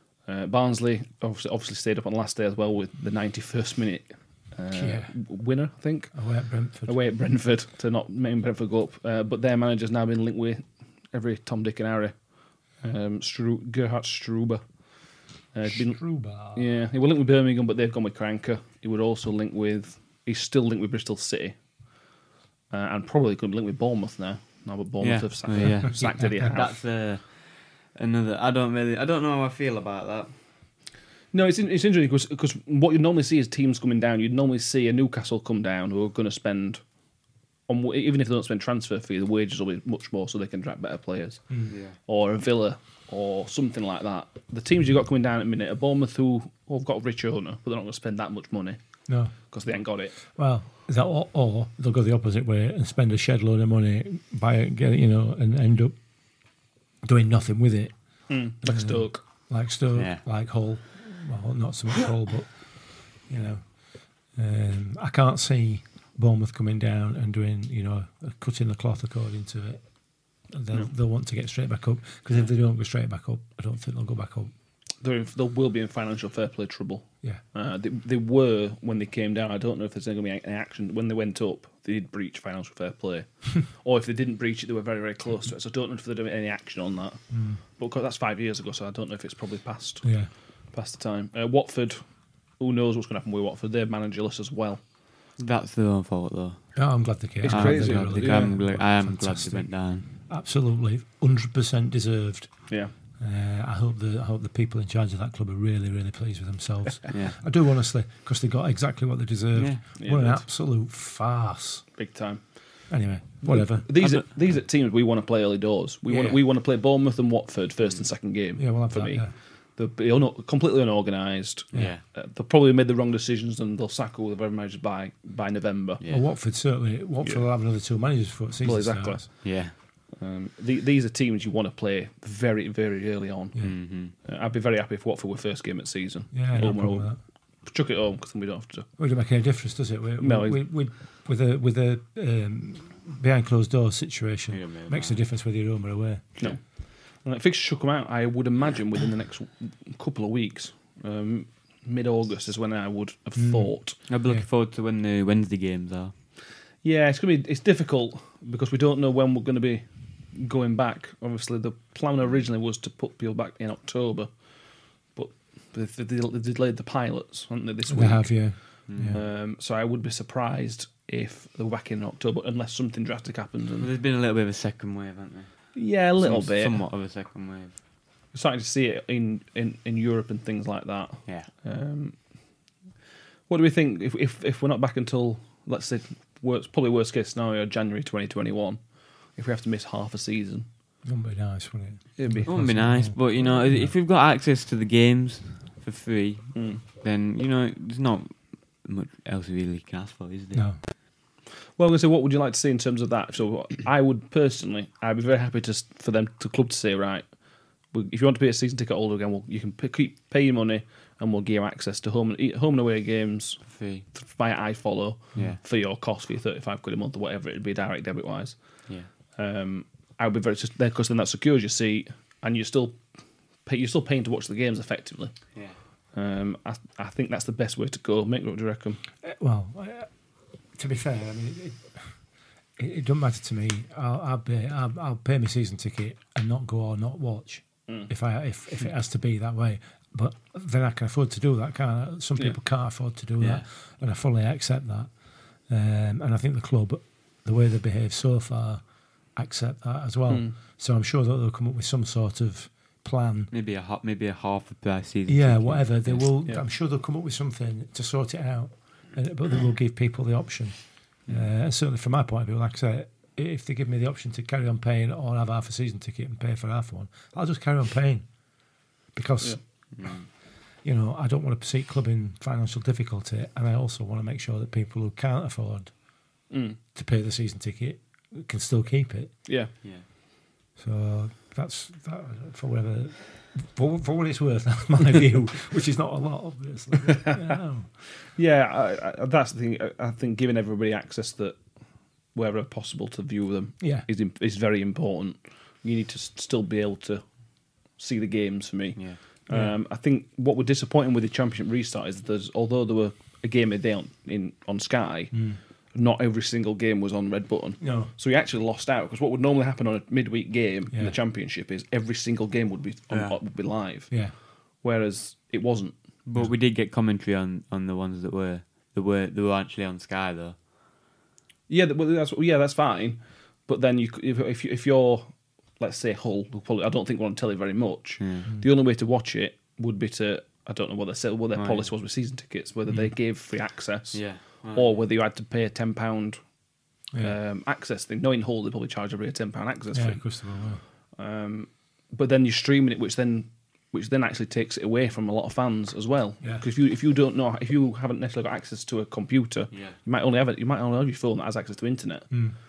Uh, Barnsley obviously, obviously stayed up on last day as well with the 91st minute uh, Yeah. w- winner, I think. away at Brentford. away at Brentford to not make Brentford go up. Uh, but their manager's now been linked with every Tom, Dick, and Harry. Um, Stru- Gerhard Struber. Uh, he's been, Strubar. yeah, he was linked with Birmingham, but they've gone with Cranker. He would also link with. He's still linked with Bristol City, uh, and probably could link with Bournemouth now. Now, but Bournemouth Yeah. have sacked, Oh, yeah. sacked Eddie Howe. That's uh, another. I don't really. I don't know how I feel about that. No, it's in- it's interesting because what you normally see is teams coming down. You'd normally see a Newcastle come down who are going to spend on wa- even if they don't spend transfer fee, the wages will be much more, so they can attract better players. Hmm. Yeah. Or a Villa or something like that. The teams you've got coming down at the minute are Bournemouth who have got a rich owner, but they're not going to spend that much money No. because they ain't got it. Well, that or, or they'll go the opposite way and spend a shed load of money, buy it, get it, you know, and end up doing nothing with it, Like Stoke. like Stoke, Yeah. like Hull. Well, not so much Hull, but you know, um, I can't see Bournemouth coming down and doing, you know, cutting the cloth according to it. They'll, they'll want to get straight back up because if they don't go straight back up, I don't think they'll go back up. They're, in- they will be in financial fair play trouble. Yeah, Uh, they, they were when they came down. I don't know if there's going to be any action when they went up. They did breach financial fair play, or if they didn't breach it, they were very very close to it. So I don't know if they're doing any action on that. But 'cause that's five years ago, so I don't know if it's probably past Hmm. yeah. past the time. Uh, Watford, who knows what's going to happen with Watford? They're managerless as well. That's their own fault though. Oh, I'm glad they came. It's I'm I'm glad crazy, they Ah, glad really- they- I'm, yeah. gl- I am glad they Fantastic. went down. Absolutely, hundred percent deserved. Yeah, Uh, I hope the I hope the people in charge of that club are really really pleased with themselves. Yeah. I do honestly because they got exactly what they deserved. Yeah. Yeah, what an but- absolute farce. big time. Anyway, whatever. These I are these are teams we want to play early doors. We want Yeah. we want to play Bournemouth and Watford first and second game. Yeah, we'll have for that, me. yeah. They'll be un- completely unorganised. Yeah. Uh, they'll probably made the wrong decisions and they'll sack all the very managers by by November. Yeah. Well, Watford certainly. Watford Yeah. will have another two managers for season Well, exactly. starts. Yeah. Um, the, these are teams you want to play very, very early on. Mm-hmm. Uh, I'd be very happy if Watford were first game at season. Yeah, no home or problem with home. that. chuck it home because then we don't have to. It wouldn't make any difference, does it? We, No, we, we, we, with a with a um, behind closed door situation, It don't really makes a difference whether you're home or away. No. And if fixtures should come out, I would imagine within the next couple of weeks, um, mid August is when I would have Mm. thought. I'll be looking Yeah. forward to when the Wednesday games are. Yeah, it's gonna be it's difficult because we don't know when we're gonna be going back. Obviously, the plan originally was to put people back in October, but they, they, they delayed the pilots, haven't they? This They week, have, yeah. yeah. um, so I would be surprised if they were back in October unless something drastic happens. Well, And there's been a little bit of a second wave, haven't there? yeah, a little Some- bit. Somewhat of a second wave. Starting to see it in, in, in Europe and things like that. Yeah. Um, what do we think if, if if we're not back until let's say worst, probably worst case scenario January 2021, if we have to miss half a season? Wouldn't be nice, would it? It'd be It would be nice, but you know, if we've got access to the games for free, Mm. then you know, there's not much else we really can ask for, is there? No. Well, so what would you like to see in terms of that? So I would personally, I'd be very happy to for them to club to say right, we- if you want to be a season ticket holder again, we'll, you can p- keep paying money and we'll give you access to home and home and away games For free. via iFollow Yeah. for your cost for your thirty five quid a month or whatever it'd be direct debit wise. Yeah. Um, I would be very just there because then that secures your seat and you're still pay, you're still paying to watch the games effectively. Yeah. Um, I I think that's the best way to go. Mick, what do you reckon? Uh, Well, uh, to be fair, I mean, it, it, it doesn't matter to me. I'll, I'll, pay, I'll, I'll pay my season ticket and not go or not watch. If I if, if it has to be that way, but then I can afford to do that. Can some Yeah. people can't afford to do Yeah. that, and I fully accept that. Um, and I think the club, the way they behave so far, accept that as well. So I'm sure that they'll come up with some sort of plan. Maybe a ha- maybe a half a price season. Yeah, ticket. whatever they will. Yeah. I'm sure they'll come up with something to sort it out, and, but they will give people the option. Uh, and certainly, from my point of view, like I say, i- if they give me the option to carry on paying or have half a season ticket and pay for half one, I'll just carry on paying because you know I don't want to see club in financial difficulty, and I also want to make sure that people who can't afford Mm. to pay the season ticket can still keep it. Yeah. Yeah. So that's that for whatever for, for what it's worth. That's my view, which is not a lot, obviously. but, you know. Yeah, I, I, that's the thing. I, I think giving everybody access that wherever possible to view them Yeah, is im- is very important. You need to s- still be able to see the games for me. Yeah. Yeah. Um, I think what we're disappointing with the championship restart is there's although there were a game a day on in on Sky, not every single game was on red button. no, So we actually lost out because what would normally happen on a midweek game in Yeah. the championship is every single game would be on, uh, Yeah. would be live, yeah, whereas it wasn't. But we did get commentary on, on the ones that were that were that were actually on Sky though. Yeah, that- well, that's yeah, that's fine. But then you, c- if if, you, if you're, let's say Hull, who probably I don't think we're on telly very much. Hmm. The only way to watch it would be to I don't know what they said, what their Right. policy was with season tickets, whether Hmm. they gave free access, Yeah, right. or whether you had to pay a ten pound yeah, um, access thing. Knowing Hull, they probably charge everybody a ten pound access yeah. fee. Of course they will. yeah. Um, but then you're streaming it, which then which then actually takes it away from a lot of fans as well. Yeah. Because if you if you don't know if you haven't necessarily got access to a computer, Yeah. you might only have it. You might only have your phone that has access to internet,